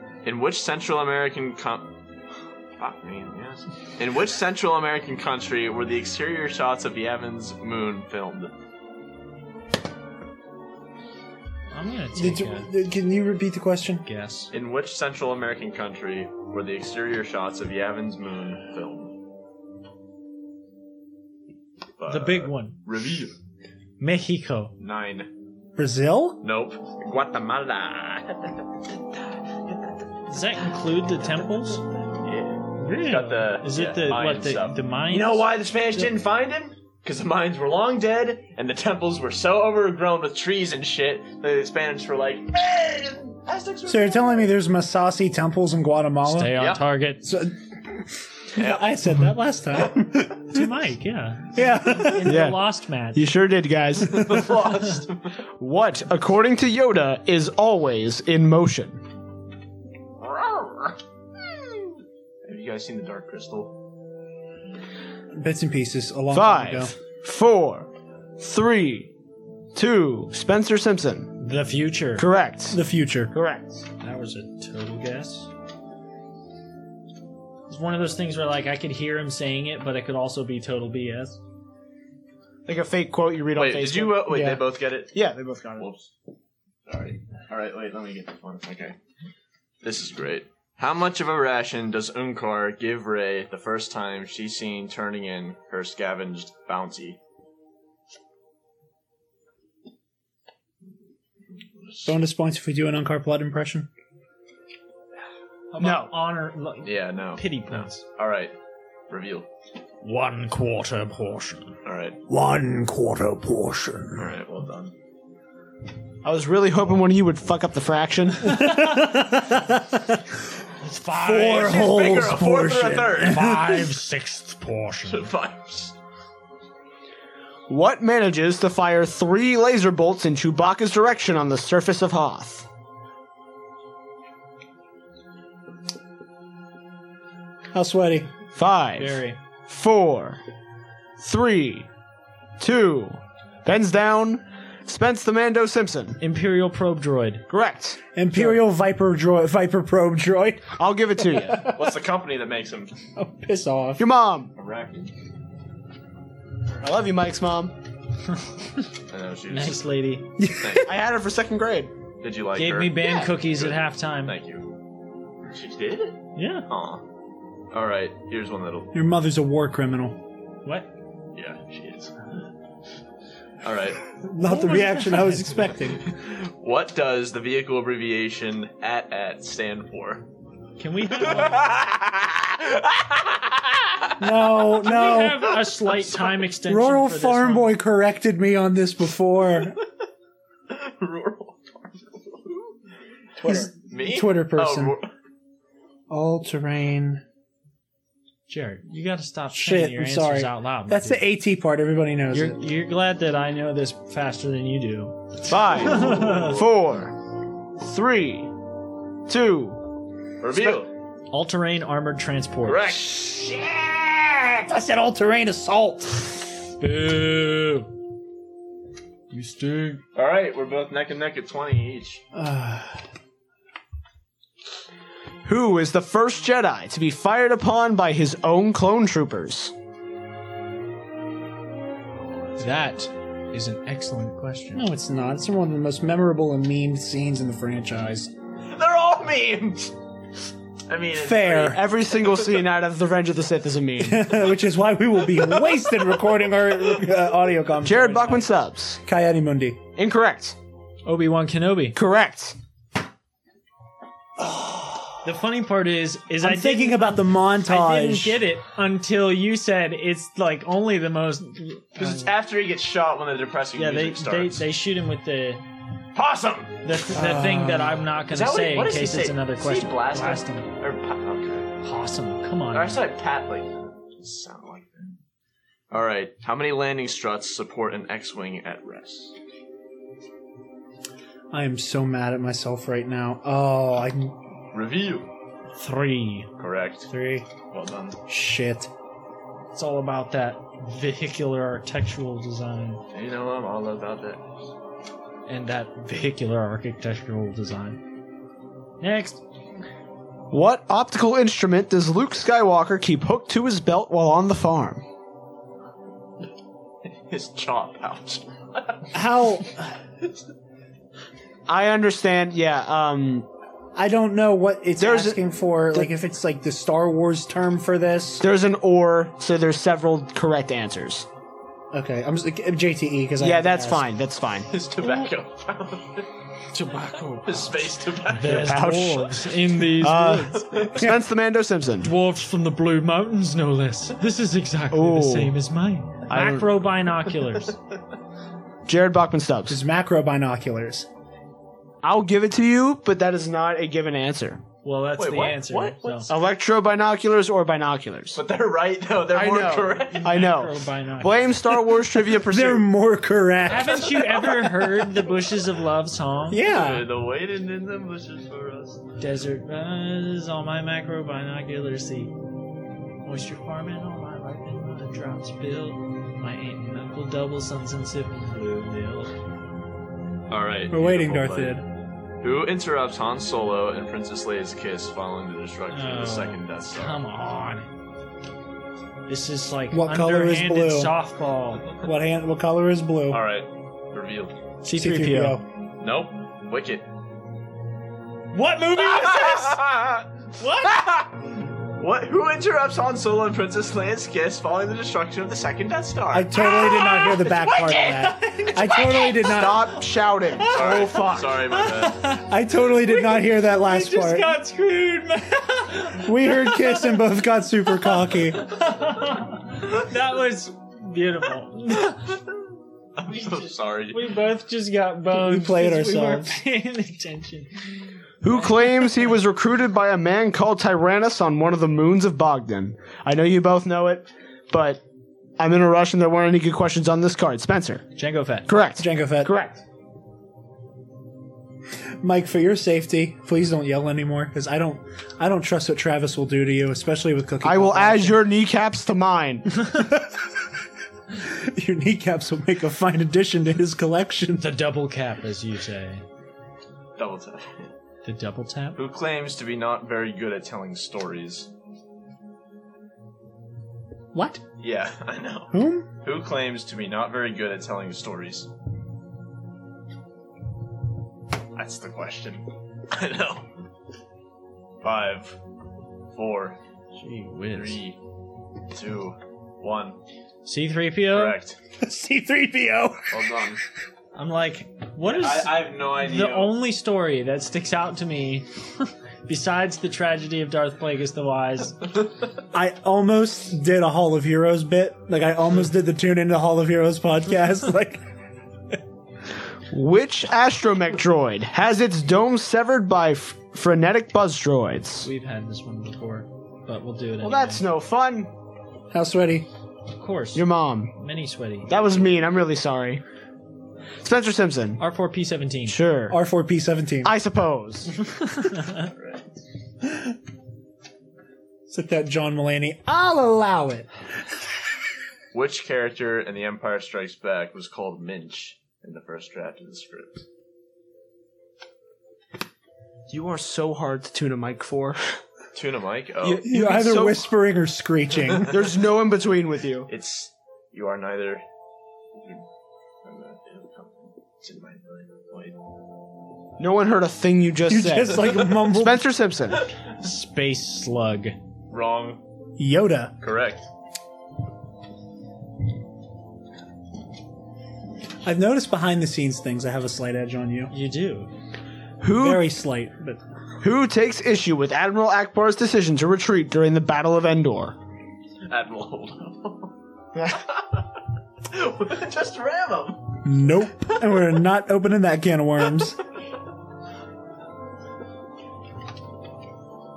In which Central American com- Fuck me, yes. In which Central American country were the exterior shots of Yavim's moon filmed? I'm gonna Did take you- a did- can you repeat the question? guess. In which Central American country were the exterior shots of Yavim's moon filmed? Uh, The big one, Reveal. Mexico. Nine. Brazil? Nope. Guatemala. Does that include the temples? yeah. Really? got the- Is yeah, it the Mayan what the stuff. the mines? You know why the Spanish didn't find him? Because the mines were long dead, and the temples were so overgrown with trees and shit that the Spanish were like, "Eh, So you're telling me there's Masasi temples in Guatemala? Stay on Yep. target. I said that last time. To Mike, yeah. yeah. In Yeah. the Lost match. You sure did, guys. Lost. what, according to Yoda, is always in motion? Have you guys seen the Dark Crystal? Bits and pieces a long time ago. Five, four, three, two. Spencer Simpson. The future. Correct. The future. Correct. That was a total guess. It's one of those things where like I could hear him saying it, but it could also be total BS. Like a fake quote you read Wait, on Facebook. did you? Uh, wait, Yeah. they both get it. Yeah, they both got it. Whoops. Sorry. All right, wait. Let me get this one. Okay. This is great. How much of a ration does Unkar give Ray the first time she's seen turning in her scavenged bounty? Bonus points if we do an Uncar blood impression. How about honor like, Yeah, no. pity points. All right. Reveal. One quarter portion. All right. One quarter portion. All right. Well done. I was really hoping one of you would fuck up the fraction. It's five Four holes a fourth or a portion. third. five sixth portion. Five. what manages to fire three laser bolts in Chewbacca's direction on the surface of Hoth? How sweaty? Five. Very. four, three, two. Bends down. Spence the Mando Simpson. Imperial probe droid. Correct. Imperial Viper droid, Viper probe droid. I'll give it to you. What's the company that makes them? Oh, piss off. Your mom. Arachne. I love you, Mike's mom. I know she was. Nice lady. I had her for second grade. Did you like Gave her? me band Yeah. cookies Good. at halftime. Thank you. She did? Yeah. Aw. Alright, here's one that'll. Your mother's a war criminal. What? Yeah, she is. Alright. Not the reaction I was expecting. What does the vehicle abbreviation AT AT stand for? Can we have, No, we no. have a slight time extension? Rural for this Farm one? Boy corrected me on this before. Rural. Twitter. Me? Twitter Oh, person. ru- All terrain. Jared, you got to stop Shit, saying your I'm answers sorry. out loud. my That's dude. the AT part. Everybody knows You're, it. you're glad that I know this faster than you do. Five, four, three, two. Reveal. All terrain armored transport. Correct. I said all terrain assault. Boo. You stink. Alright, we're both neck and neck at 20 each. Who is the first Jedi to be fired upon by his own clone troopers? That is an excellent question. No, it's not. It's one of the most memorable and memed scenes in the franchise. They're all memes! I mean, it's Fair. Every single scene out of The Revenge of the Sith is a meme. Which is why we will be wasted recording our uh, audio comments. Jared Bachman subs. Kayati Mundi. Incorrect. Obi Wan Kenobi. Correct. The funny part is, is I'm I thinking didn't, about the montage. I didn't get it until you said it's like only the most. Because it's after he gets shot when the depressing Yeah, they, music they starts. they shoot him with the Possum! the, the thing that I'm not Uh, Is going to that what he- say in what does he case it's say? another Does he question. blast him? Blast him. Or po- okay. Awesome. Come on. Or I saw it pat like sound like that. All right. How many landing struts support an X-wing at rest? I am so mad at myself right now. Oh, I Review. Three. Correct. three. Well done. Shit. It's all about that vehicular architectural design You know I'm all about that. and that vehicular architectural design. Next. What optical instrument does Luke Skywalker keep hooked to his belt while on the farm? His chop pouch. How I understand. Yeah. Um. I don't know what it's There's a- asking for. like if it's like the Star Wars term for this. There's an or, so there's several correct answers. Okay, I'm uh, just, JTE because Yeah, that's fine. That's fine. His tobacco pouch. Tobacco. His space tobacco. There's Ouch. wolves in these Uh, woods. Spence the Mando Simpson. Dwarfs from the Blue Mountains, no less. This is exactly Ooh. the same as mine. I don't- Macro binoculars. Jared Bachman Stubbs. Just macro binoculars. I'll give it to you, but that is not a given answer. Well, that's Wait, the what? answer. What? What? So. Electro binoculars or binoculars? But they're right though. They're I more know. correct. I know. Electrobinoculars. Blame Star Wars Trivia They're Pursuit. more correct. Haven't you ever heard the Bushes of Love song? Yeah. The waiting in the bushes for us. Desert rises, all my macro binoculars see. Moisture farming, all my lightning the drops build. My aunt and uncle double sons and siblings blue hill. All right. We're waiting, beautiful Darth play. Id. Who interrupts Han Solo and Princess Leia's kiss following the destruction of Oh, the second Death Star? Come on. This is like What color is underhanded blue? softball. What hand? What color is blue? All right. Revealed. C3PO. Nope. Wicket. What movie was this? What? what? Who interrupts Han Solo and Princess Leia's kiss following the destruction of the second Death Star? I totally did not hear the back part of that. I totally did not. Stop shouting. Sorry. Sorry, my bad. I totally did not hear that I last just part. got screwed, man. we heard kiss and both got super cocky. that was beautiful. I'm so sorry. We both just got boned. We played because ourselves. We weren't paying attention. Who claims he was recruited by a man called Tyrannus on one of the moons of Bogdan? I know you both know it, but I'm in a rush and there weren't any good questions on this card. Spencer. Django Fett. Correct. Jango Fett. Correct. Mike, for your safety, please don't yell anymore because I don't, I don't trust what Travis will do to you, especially with cooking. I will add your kneecaps to mine. your kneecaps will make a fine addition to his collection. The double cap, as you say. Double tap. The double tap? Who claims to be not very good at telling stories? What? Yeah, I know. Whom? Who claims to be not very good at telling stories? That's the question. I know. Five, four, Gee whiz. three, two, one. C3PO? Correct. C3PO. Hold on. I'm like, what is I, I have no idea. the only story that sticks out to me besides the tragedy of Darth Plagueis the Wise? I almost did a Hall of Heroes bit. Like I almost did the tune into Hall of Heroes podcast. Like Which astromech droid has its dome severed by f- frenetic buzz droids? We've had this one before, but we'll do it Well, that's no fun. how sweaty? Of course. Your mom. mini sweaty. That was mean. I'm really sorry. Spencer Simpson. R4P17. Sure. R4P17. I suppose. It's like that John Mulaney. Oh, I'll allow it. Which character in The Empire Strikes Back was called Minch in the first draft of the script? You are so hard to tune a mic for. Tuna Mike? Oh. You- You're get either so- whispering or screeching. There's no in between with you. It's. You are neither. I'm not- It's in my mind. Wait. No one heard a thing you just you said. just like mumble Spencer Simpson. Space slug. Wrong. Yoda. Correct. I've noticed behind the scenes things. I have a slight edge on you. You do. Who Very slight, but who takes issue with Admiral Akbar's decision to retreat during the Battle of Endor? Admiral Holdo. Just ram him. nope. and we're not opening that can of worms.